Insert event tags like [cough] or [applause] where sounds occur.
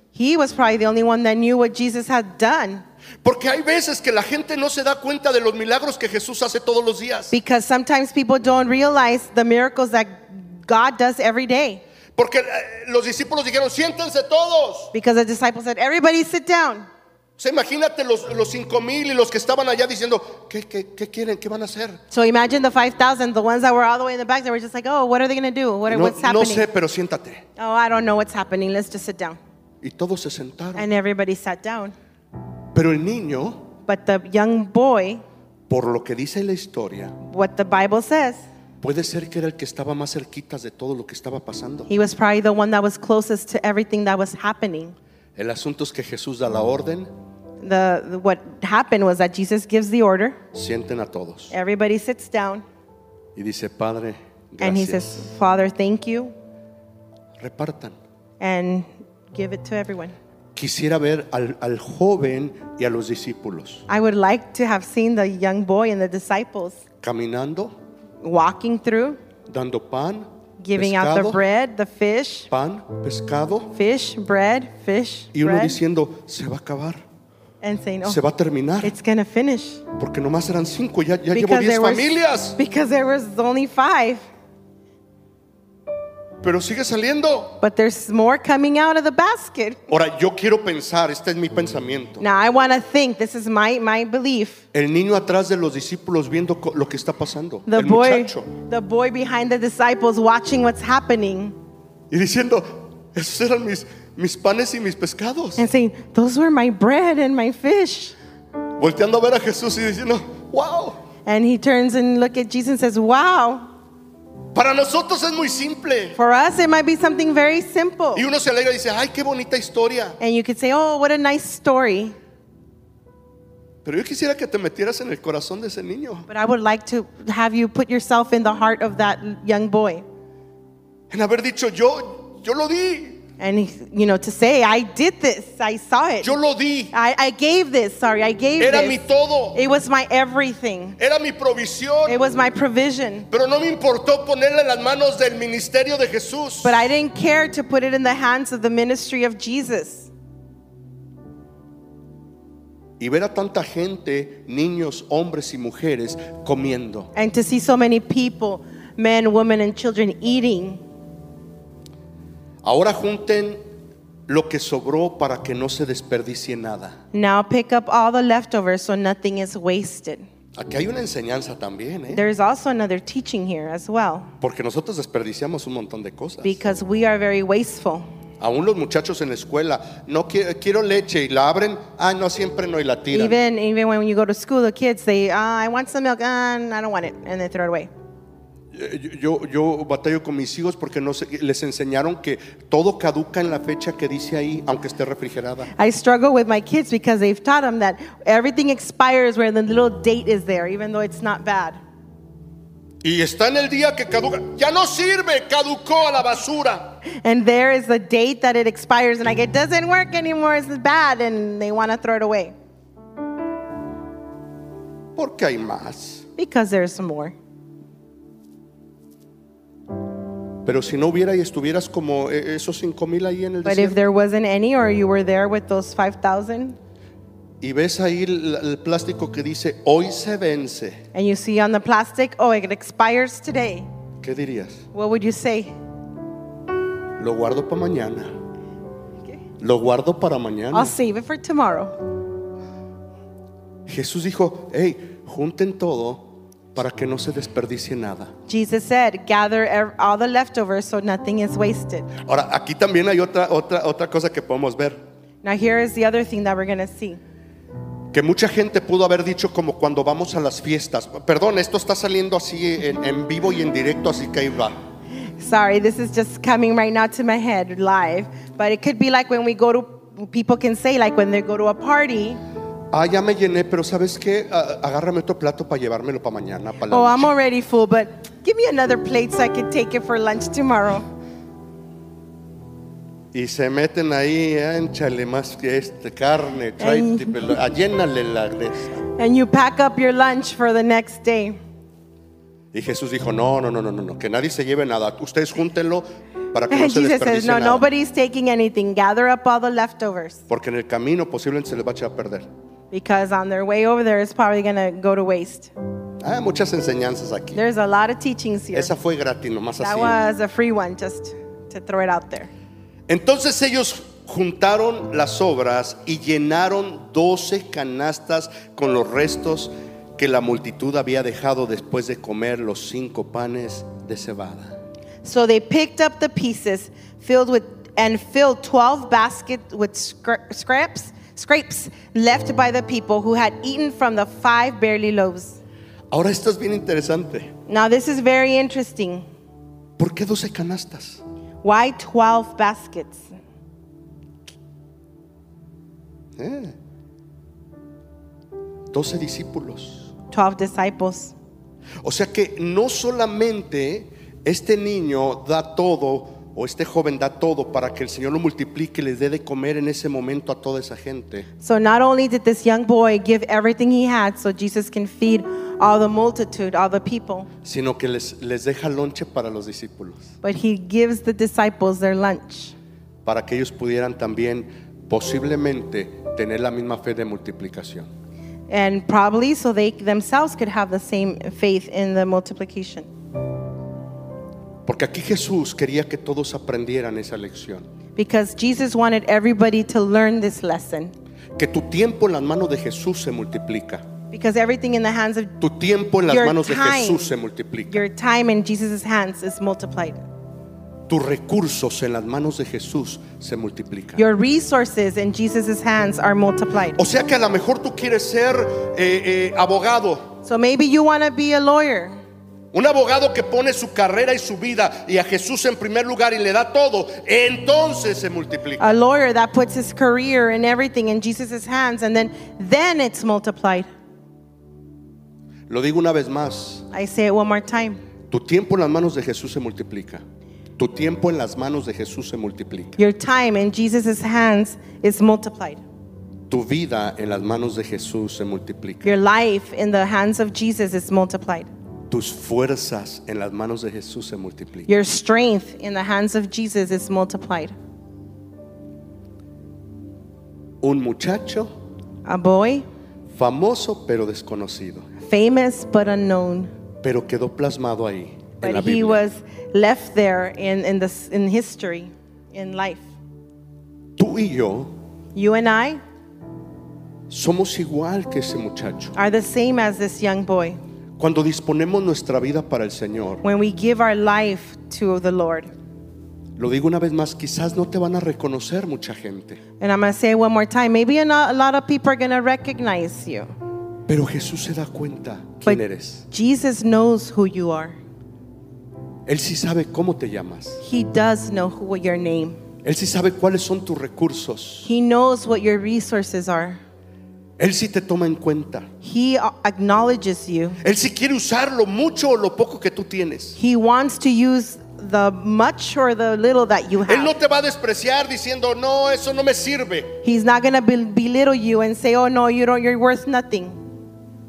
He was probably the only one that knew what Jesus had done. Porque hay veces que la gente no se da cuenta de los milagros que Jesús hace todos los días. Because sometimes people don't realize the miracles that God does every day. Porque eh, los discípulos dijeron, siéntense todos. Because the disciples said, Everybody sit down. O sea, imagínate los, los cinco mil y los que estaban allá diciendo, ¿qué, qué, qué quieren? ¿Qué van a hacer? So imagine the 5,000, the ones that were all the way in the back, they were just like, Oh, what are they going to do? What, No, what's no happening? sé, pero siéntate. Oh, I don't know what's happening. Let's just sit down. Y todos se sentaron. And everybody sat down. Pero el niño, But the young boy, por lo que dice la historia, what the Bible says, Puede ser que era el que estaba más cerquita de todo lo que estaba pasando. he was probably the one that was closest to everything that was happening. El asunto es que Jesús da la orden, The, the- what happened was that Jesus gives the order. sienten a todos Everybody sits down, y dice, Padre, and he gracias. says, "Father, thank you, Repartan. and give it to everyone." Quisiera ver al, al joven y a los discípulos I would like to have seen the young boy and the disciples caminando, walking through, dando pan, giving out pescado, the bread, the fish, pan, pescado, fish, bread, fish, y uno bread, diciendo, se va a acabar, and saying, se "Oh, va a terminar, it's gonna finish." porque nomás eran cinco, ya, ya llevo diez there was, familias, because there was only five, pero sigue saliendo. but there's more coming out of the basket. Ahora, yo quiero pensar, este es mi pensamiento. Now I want to think. This is my my belief. El niño atrás de los discípulos viendo co- lo que está pasando. The el boy, muchacho. the boy behind the disciples watching what's happening. Y diciendo, esos eran mis, mis panes y mis pescados. and saying, Those were my bread and my fish. Volteando a ver a Jesús y diciendo, wow. And he turns and look at Jesus and says, Wow, Para nosotros es muy simple. for us it might be something very simple. Y uno se alegra y dice, ay, qué bonita historia. and you could say, Oh, what a nice story. Pero yo quisiera que te metieras en el corazón de ese niño. But I would like to have you put yourself in the heart of that young boy. En haber dicho, yo, yo lo di. And, he, you know, to say, I did this, I saw it. Yo lo di. I, I gave this, sorry, I gave Era this. mi todo. It was my everything, Era mi provisión. it was my provision. Pero no me importó ponerla en las manos del ministerio de Jesús. But I didn't care to put it in the hands of the ministry of Jesus. y ver a tanta gente, niños, hombres y mujeres comiendo. and to see so many people, men, women, and children eating. Ahora junten lo que sobró para que no se desperdicie nada. Now pick up all the leftovers so nothing is wasted. Aquí hay una enseñanza también, ¿eh? There is also another teaching here as well Porque nosotros desperdiciamos un montón de cosas. because we are very wasteful. Aún los muchachos en la escuela, no qui- quiero leche y la abren, ah, no, siempre no y la tiran. Even even when you go to school, the kids say, ah, "I want some milk, ah, I don't want it," and they throw it away. Eh, Yo, yo batallo con mis hijos porque no sé- les enseñaron que todo caduca en la fecha que dice ahí, aunque esté refrigerada. I struggle with my kids because they've taught them that everything expires where the little date is there, even though it's not bad. Y está en el día que caduca. Ya no sirve, caducó a la basura. And there is the date that it expires, and like it doesn't work anymore. It's bad, and they want to throw it away Porque hay más. because there's some more. Pero si no hubiera y estuvieras como eh, esos cinco mil ahí en el But if desierto there wasn't any, or you were there with those five thousand, y ves ahí el, el plástico que dice hoy se vence, and you see on the plastic, "Oh, it expires today," ¿qué dirías? what would you say? Lo guardo para mañana. Lo guardo para mañana. I'll save it for tomorrow. Jesús dijo, hey, junten todo para que no se desperdicie nada. Jesus said, "Gather ev- all the leftovers, so nothing is wasted." Ahora, aquí también hay otra, otra, otra cosa que podemos ver. Now, here is the other thing that we're gonna see. Que mucha gente pudo haber dicho como cuando vamos a las fiestas. Perdón, esto está saliendo así en, en vivo y en directo, así que ahí va. Sorry, this is just coming right now to my head live, but it could be like when we go to people can say like when they go to a party, Ah, ya me llené, pero ¿sabes qué? Ah, Agárrame otro plato para llevármelo para mañana. para la "Oh, I'm noche". already full, but give me another plate so I can take it for lunch tomorrow." Y se meten ahí, "Ah, échale más que este carne, tráete, pero, ah, llénale la de esta. And you pack up your lunch for the next day. Y Jesús dijo, no, no, no, no, no, no, que nadie se lleve nada. Ustedes júntenlo para [laughs] que no And se Jesus desperdicie says, "No, nada. nobody's taking anything. Gather up all the leftovers Porque en el camino posiblemente se les va a echar a perder. because on their way over there it's probably going to go to waste." Hay Ah, muchas enseñanzas aquí. There's a lot of teachings here. Esa fue gratis, nomás That así. was a free one just to throw it out there. Entonces ellos juntaron las obras y llenaron 12 canastas con los restos que la multitud había dejado después de comer los cinco panes de cebada. So they picked up the pieces filled with and filled 12 baskets with scra- scraps scrapes left by the people who had eaten from the five barley loaves. Ahora esto es bien interesante. Now this is very interesting. ¿Por qué 12 canastas? Why 12 baskets? Eh. 12 discípulos. 12 disciples. O sea que no solamente este niño da todo o este joven da todo para que el Señor lo multiplique y les dé de comer en ese momento a toda esa gente, So not only did this young boy give everything he had so Jesus can feed all the multitude, all the people, sino que les, les deja lonche para los discípulos, but he gives the disciples their lunch. para que ellos pudieran también posiblemente tener la misma fe de multiplicación. and probably so they themselves could have the same faith in the multiplication Porque aquí Jesús quería que todos aprendieran esa lección. because Jesus wanted everybody to learn this lesson Que tu tiempo en las manos de Jesús se multiplica. because everything in the hands of Tu tiempo en las Your manos de time. Jesús se multiplica. your time in Jesus' hands is multiplied Tus recursos en las manos de Jesús se multiplican. your resources in Jesus' hands are multiplied O sea que a lo mejor tú quieres ser eh, eh, abogado. so maybe you want to be a lawyer Un abogado que pone su carrera y su vida y a Jesús en primer lugar y le da todo, entonces se multiplica. a lawyer that puts his career and everything in Jesus' hands and then then it's multiplied Lo digo una vez más, I say it one more time tu tiempo en las manos de Jesús se multiplica. Tu tiempo en las manos de Jesús se multiplica. your time in Jesus' hands is multiplied Tu vida en las manos de Jesús se multiplica. Your life in the hands of Jesus is multiplied. Tus fuerzas en las manos de Jesús se multiplican. Your strength in the hands of Jesus is multiplied. Un muchacho A boy, famoso pero desconocido, famous but unknown, pero quedó plasmado ahí en la but he Biblia. was left there in, in, this, in history, in life. Tú y yo You and I, Somos igual que ese muchacho. are the same as this young boy. Cuando disponemos nuestra vida para el Señor, When we give our life to the Lord, lo digo una vez más, quizás no te van a reconocer mucha gente, and I'm going to say it one more time, maybe a no- a lot of people are going to recognize you. pero Jesús se da cuenta quién But eres. Jesus knows who you are. Él sí sabe cómo te llamas. He does know who your name. Él sí sabe cuáles son tus recursos. He knows what your resources are. Él sí te toma en cuenta. He a- acknowledges you. Él sí quiere usar lo mucho o lo poco que tú tienes. He wants to use the much or the little that you Él no have. te va a despreciar diciendo, no, eso no me sirve. He's not going to be- belittle you and say, "Oh no, you don't you're worth nothing."